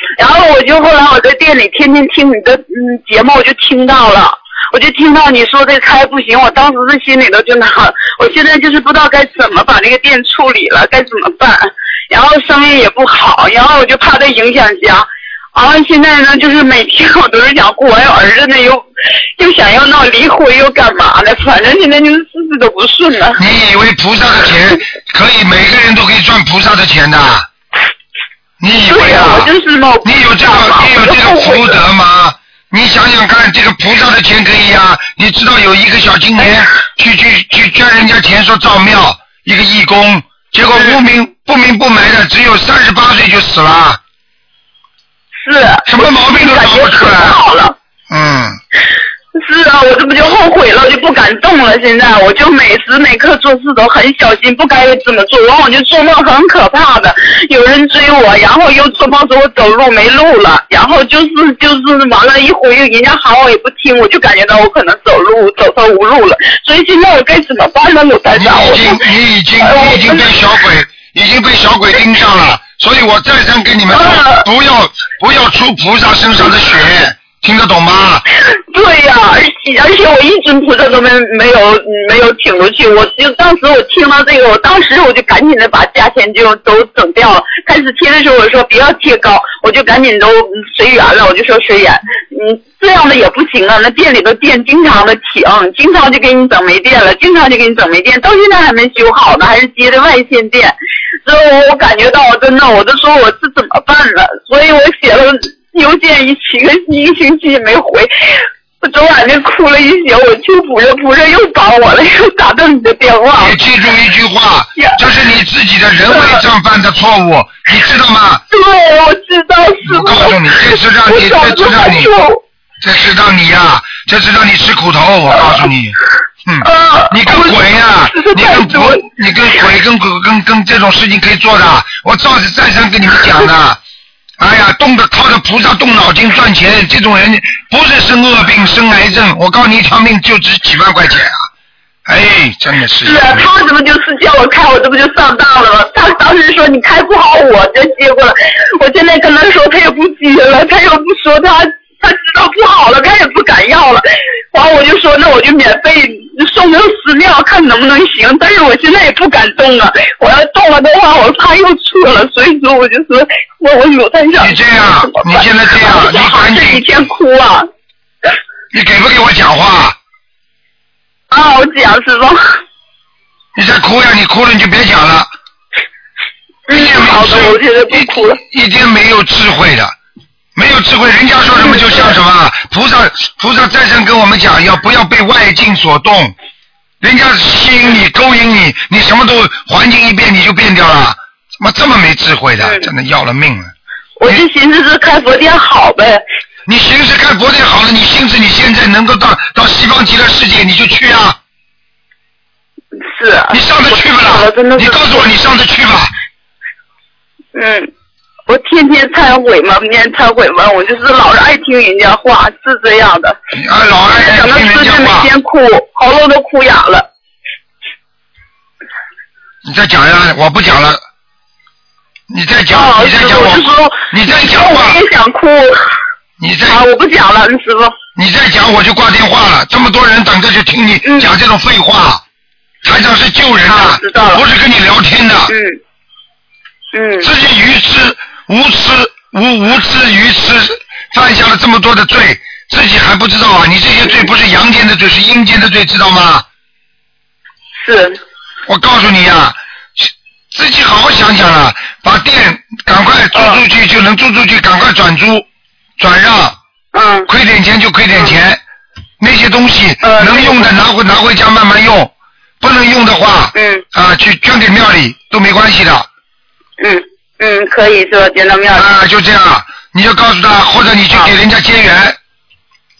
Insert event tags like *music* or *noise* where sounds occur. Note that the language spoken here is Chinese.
然后我就后来我在店里天天听你的嗯节目，我就听到了，我就听到你说这开不行，我当时这心里头就那，我现在就是不知道该怎么把这个店处理了，该怎么办，然后生意也不好，然后我就怕它影响家。然后现在呢，就是每天我都是想过，完儿子呢又又想要闹离婚，又干嘛的？反正现在就是事事都不顺了。你以为菩萨的钱可以每个人都可以赚菩萨的钱的？你以对为呀、啊我？就是嘛，我不你有这知道 *laughs* 个嘛你有我就这后个悔福德吗？你想想看，这个菩萨的钱可以啊！你知道有一个小青哎年去去去捐人家钱说造庙，一个义工，结果嗯不明不明不白的，只有三十八岁就死了，是什么毛病都感找觉不出可来。好了。嗯，是啊，啊，我这不就后悔了，我就不敢动了。现在我就每时每刻做事都很小心，不该这么做。往往就做梦很可怕的，有人追我，然后又做梦说我走路没路了，然后就是就是完了，一会儿又人家喊我也不听，我就感觉到我可能走路走投无路了。所以现在我该怎么办呢，鲁台你长？哎我已哎经你已经你已经被小 *laughs* 鬼已经被小鬼盯上了，所以我再三跟你们说，不要不要出菩萨身上的血，听得懂吗？对呀、而且而且我一尊菩萨都没没有没有请出去，我就当时我听到这个，我当时我就赶紧的把价钱就都整掉了。开始贴的时候我说不要贴高，我就赶紧都随缘了，我就说随缘。嗯，这样的也不行啊，那店里头电经常的停，经常就给你整没电了，经常就给你整没电，到现在还没修好呢，还是接的外线电。所以我我感觉到真的，我都说我这怎么办呢？所以我写了邮件一几个一个星期也没回，我昨晚就哭了一宿。我求菩萨，菩萨又帮我了，又打到你的电话。你记住一句话呀，这是你自己的人为上犯的错误，你知道吗？对，我知道师我傅，告诉你，这是让你，我早这就是让很你，痛。这是让你呀、这是让你吃苦头。我告诉你，嗯， *laughs* 啊，你跟鬼呀、我是你太跟多鬼，你跟鬼跟鬼跟跟这种事情可以做的，啊我照着再三跟你们讲的。哎呀，动的靠着菩萨动脑筋赚钱，这种人不是生恶病生癌症，我告诉你，一条命就值几万块钱啊！哎，真的是。是啊，他这不就是叫我开，我这不就上当了吗？他当时说你开不好，我就接过来。我现在跟他说，他也不接了，他又不说他他知道不好了，他也不敢要了。完我就说那我就免费送个饲料，看能不能行。但是我现在也不敢动啊，我要动了的话，我怕又错了。所以说我就说我我有在想你这样怎么办你现在这样我你赶紧这几天哭啊你给不给我讲话？啊！我讲师傅，你在哭呀？你哭了你就别讲了。嗯，好的，我现在不哭了。一点没有智慧的，没有智慧，人家说什么就像什么。菩萨菩萨再三跟我们讲，要不要被外境所动，人家吸引你、勾引你，你什么都环境一变你就变掉了，怎么这么没智慧的？嗯真的要了命了！我哎就寻思是开佛店好呗，你形势看佛殿好了，你心思你现在能够到到西方极乐世界，你就去啊！是。你上次去不我知道了啊真啦？的你是告，诉我你上次去吧。嗯，我天天忏悔嘛，天天忏悔嘛，我就是老是爱听人家话，是这样的。你啊，老爱想到听人最家近每话，天哭，喉咙都哭哑了。你再讲呀，我不讲了。你再讲，啊，你再师讲傅，我就说，你再讲吧哦我也想哭啊，你再我不讲了，师傅。你再讲我就挂电话了，这么多人等着就听你嗯讲这种废话。台长是救人啊知道的，了不是跟你聊天的。嗯嗯自己愚痴、无知、无无知、愚痴，犯下了这么多的罪，自己还不知道啊！你这些罪不是阳间的罪，是阴间的罪，知道吗？是我告诉你呀、自己好好想想啊，把店赶快租出去，就能租出去，赶快转租、转让，嗯亏点钱就亏点钱，那些东西呃能用的拿回拿回家慢慢用，不能用的话嗯啊，去捐给庙里都没关系的嗯嗯，可以说见到面了。啊，就这样，你就告诉他，或者你去给人家结缘